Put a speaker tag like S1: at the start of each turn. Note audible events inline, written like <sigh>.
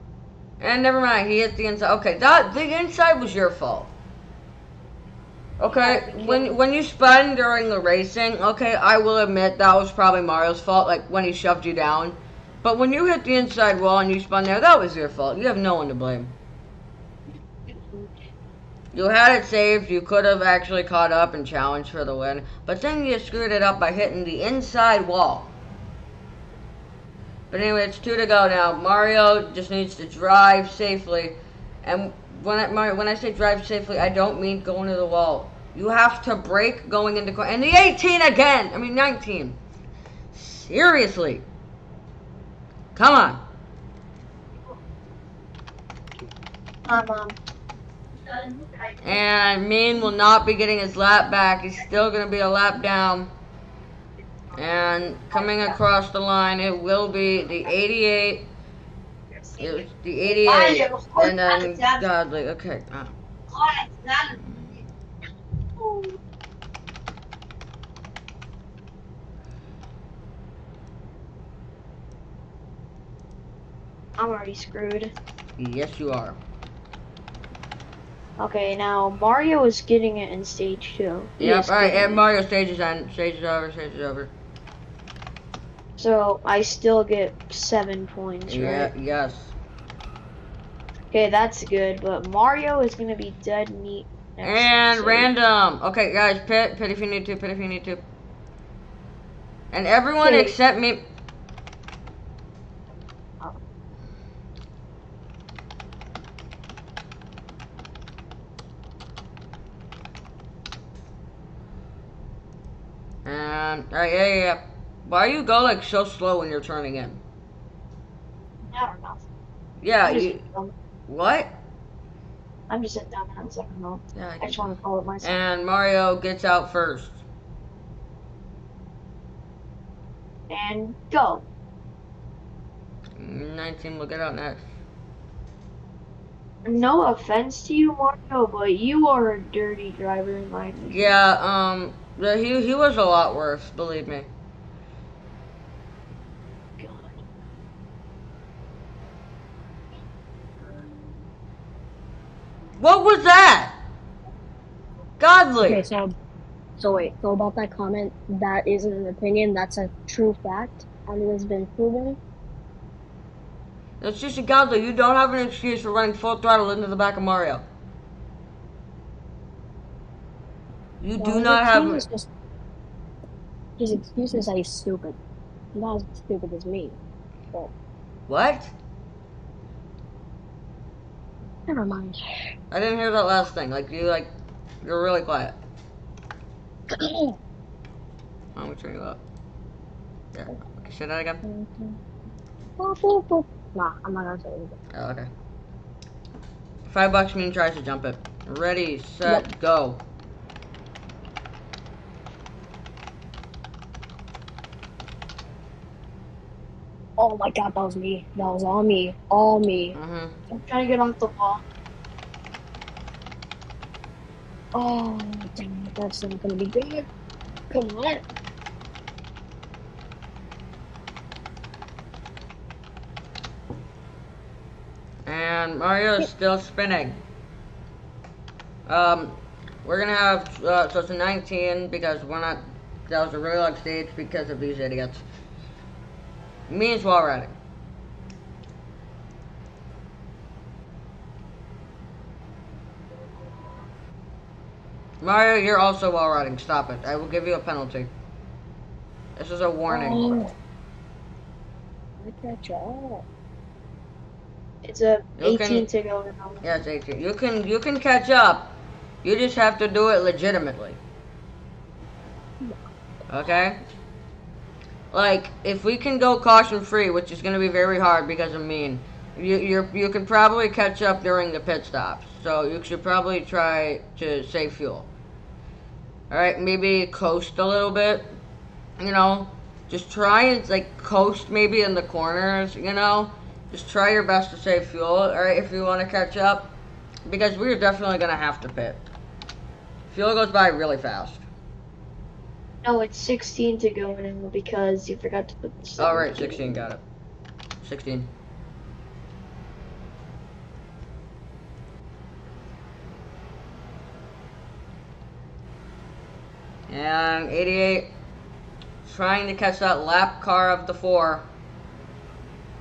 S1: And never mind, he hit the inside. Okay, that the inside was your fault. Okay, when when you spun during the racing, okay, I will admit that was probably Mario's fault, like when he shoved you down. But when you hit the inside wall and you spun there, that was your fault. You have no one to blame. You had it saved. You could have actually caught up and challenged for the win. But then you screwed it up by hitting the inside wall. But anyway, it's two to go now. Mario just needs to drive safely. And when I, when I say drive safely, I don't mean going to the wall. You have to brake going into... And the 18 again! I mean, 19. Seriously. Come on. And Mean will not be getting his lap back. He's still going to be a lap down. And coming across the line, it will be the 88. It was the 88. And then Godly. Okay. Uh,
S2: I'm already screwed.
S1: yes, you are.
S2: Okay, now Mario is getting it in stage two. He
S1: Yep.
S2: is
S1: All right. And. Mario stage is on. Stage is over. Stage is over.
S2: So I still get seven points,
S1: Yeah.
S2: right?
S1: Yes.
S2: Okay, that's good. But Mario is gonna be dead neat. next
S1: And
S2: stage.
S1: random. Okay, guys, pit, pit if you need to, pit if you need to. And everyone
S2: Okay.
S1: except me. And alright, yeah, yeah, yeah. Why you go like so slow when you're turning in?
S2: I don't know.
S1: Yeah, you, what?
S2: I'm just sitting down I don't know.
S1: Yeah,
S2: I just want to call it myself.
S1: and Mario gets out first.
S2: And go.
S1: 19 will get out next.
S2: No offense to you, Mario, but you are a dirty driver in my opinion.
S1: Yeah, um, he he was a lot worse, believe me.
S2: God.
S1: What was that? Godly.
S3: Okay, so, so wait, so about that comment, that isn't an opinion, that's a true fact, and it has been proven.
S1: That's just a godly. You don't have an excuse for running full throttle into the back of Mario. You do not have.
S3: is just, His excuse is that he's stupid. He's not as stupid as me. But
S1: What?
S3: never mind.
S1: I didn't hear that last thing. Like you like you're really quiet. <clears throat> I'm gonna turn you up. There. Okay, say that again.
S3: Mm-hmm. Boop. Nah, I'm not gonna say anything.
S1: Oh, okay. Five bucks mean tries to jump it. Ready, set, go.
S3: Oh my god, that was me. That was all me. All me.
S1: Mm-hmm.
S2: I'm trying to get off the wall.
S3: Oh, damn that's not gonna be good. Come on.
S1: And Mario's still spinning. Um, we're gonna have uh, so it's a 19 because we're not. That was a really long stage because of these idiots. Means wall riding. Mario, you're also wall riding. Stop it. I will give you a penalty. This is a warning.
S3: Oh. Look at you.
S2: It's a
S1: You
S2: 18
S1: can-
S2: to go now.
S1: Yeah, it's 18. You can you can catch up. You just have to do it legitimately. Okay? Like, if we can go caution free, which is gonna be very hard because I mean, you you you can probably catch up during the pit stops. So you should probably try to save fuel. Alright, maybe coast a little bit. You know? Just try and like coast maybe in the corners, you know? Just try your best to save fuel, alright, if you want to catch up. Because we're definitely going to have to pit. Fuel goes by really fast.
S2: No, it's 16 to go now because you forgot to put the
S1: Alright, 16, got it. 16. And 88, trying to catch that lap car of the four.